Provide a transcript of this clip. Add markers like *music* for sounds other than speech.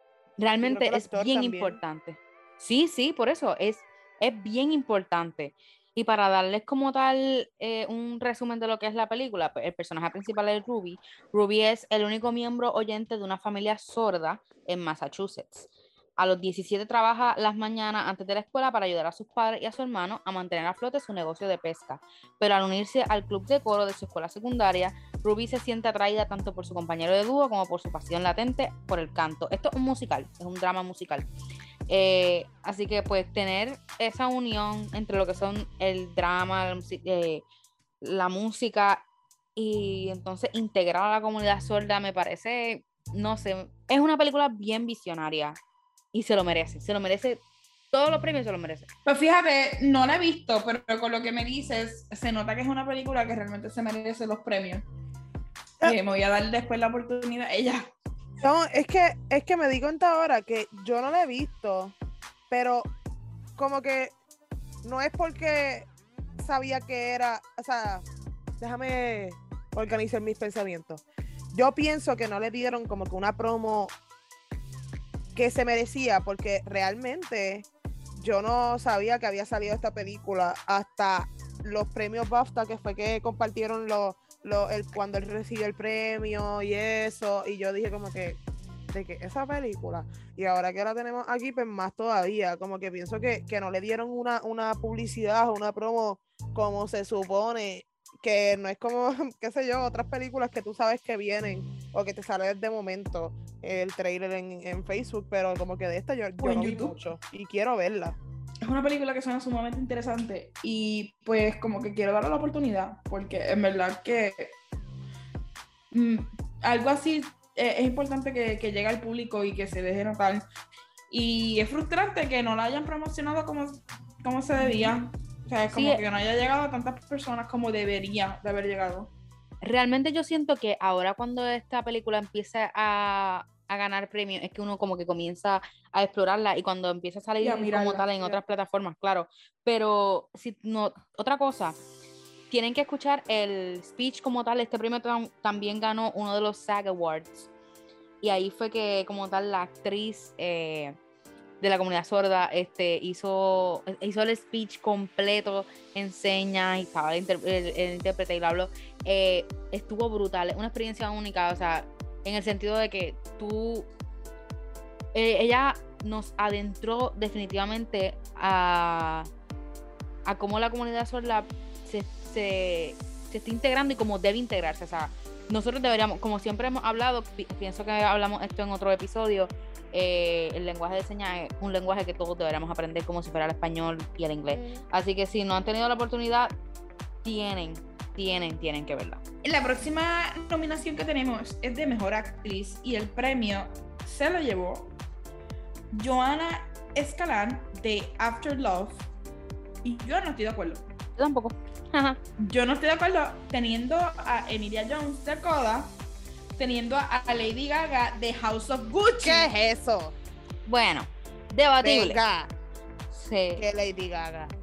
realmente es bien también. importante. Sí, sí, por eso es, es bien importante. Y para darles como tal eh, un resumen de lo que es la película, pues, el personaje principal es Ruby. Ruby es el único miembro oyente de una familia sorda en Massachusetts. A los 17 trabaja las mañanas antes de la escuela para ayudar a sus padres y a su hermano a mantener a flote su negocio de pesca. Pero al unirse al club de coro de su escuela secundaria, Ruby se siente atraída tanto por su compañero de dúo como por su pasión latente por el canto. Esto es un musical, es un drama musical. Eh, así que pues tener esa unión entre lo que son el drama, la, eh, la música y entonces integrar a la comunidad sorda me parece, no sé, es una película bien visionaria y se lo merece, se lo merece, todos los premios se lo merece. Pues fíjate, no la he visto, pero con lo que me dices, se nota que es una película que realmente se merece los premios. Ah. Eh, me voy a dar después la oportunidad. Ella. No, es que, es que me di cuenta ahora que yo no la he visto, pero como que no es porque sabía que era, o sea, déjame organizar mis pensamientos. Yo pienso que no le dieron como que una promo que se merecía, porque realmente yo no sabía que había salido esta película hasta los premios BAFTA, que fue que compartieron los, el, cuando él recibió el premio y eso, y yo dije como que, de que esa película, y ahora que la tenemos aquí, pues más todavía, como que pienso que, que no le dieron una, una publicidad o una promo como se supone, que no es como, *laughs* qué sé yo, otras películas que tú sabes que vienen o que te sale de momento el trailer en, en Facebook, pero como que de esta yo, yo no vi mucho y quiero verla. Es una película que suena sumamente interesante y pues como que quiero darle la oportunidad porque en verdad que mm, algo así eh, es importante que, que llegue al público y que se deje notar. Y es frustrante que no la hayan promocionado como, como se debía. O sea, es como Sí. que no haya llegado a tantas personas como debería de haber llegado. Realmente yo siento que ahora cuando esta película empieza a, a ganar premios es que uno como que comienza a explorarla y cuando empieza a salir como tal en ya. otras plataformas, claro. Pero si no, otra cosa, tienen que escuchar el speech como tal. Este premio tam- también ganó uno de los SAG Awards. Y ahí fue que como tal la actriz eh, de la comunidad sorda este, hizo, hizo el speech completo en señas y estaba el, el- el intérprete y lo habló. Eh, estuvo brutal, una experiencia única, o sea, en el sentido de que tú, eh, ella nos adentró definitivamente a, a cómo la comunidad sorda se, se, se está integrando y cómo debe integrarse, o sea, nosotros deberíamos, como siempre hemos hablado, pi- pienso que hablamos esto en otro episodio, eh, el lenguaje de señas es un lenguaje que todos deberíamos aprender como si fuera el español y el inglés. Así que si no han tenido la oportunidad, tienen, tienen, tienen que verla. La próxima nominación que tenemos es de Mejor Actriz y el premio se lo llevó Joana Escalán de After Love. Y yo no estoy de acuerdo. Yo tampoco. Ajá. Yo no estoy de acuerdo teniendo a Emilia Jones de Coda, teniendo a Lady Gaga de House of Gucci. ¿Qué es eso? bueno, debatible. Venga, Sí. que Lady Gaga.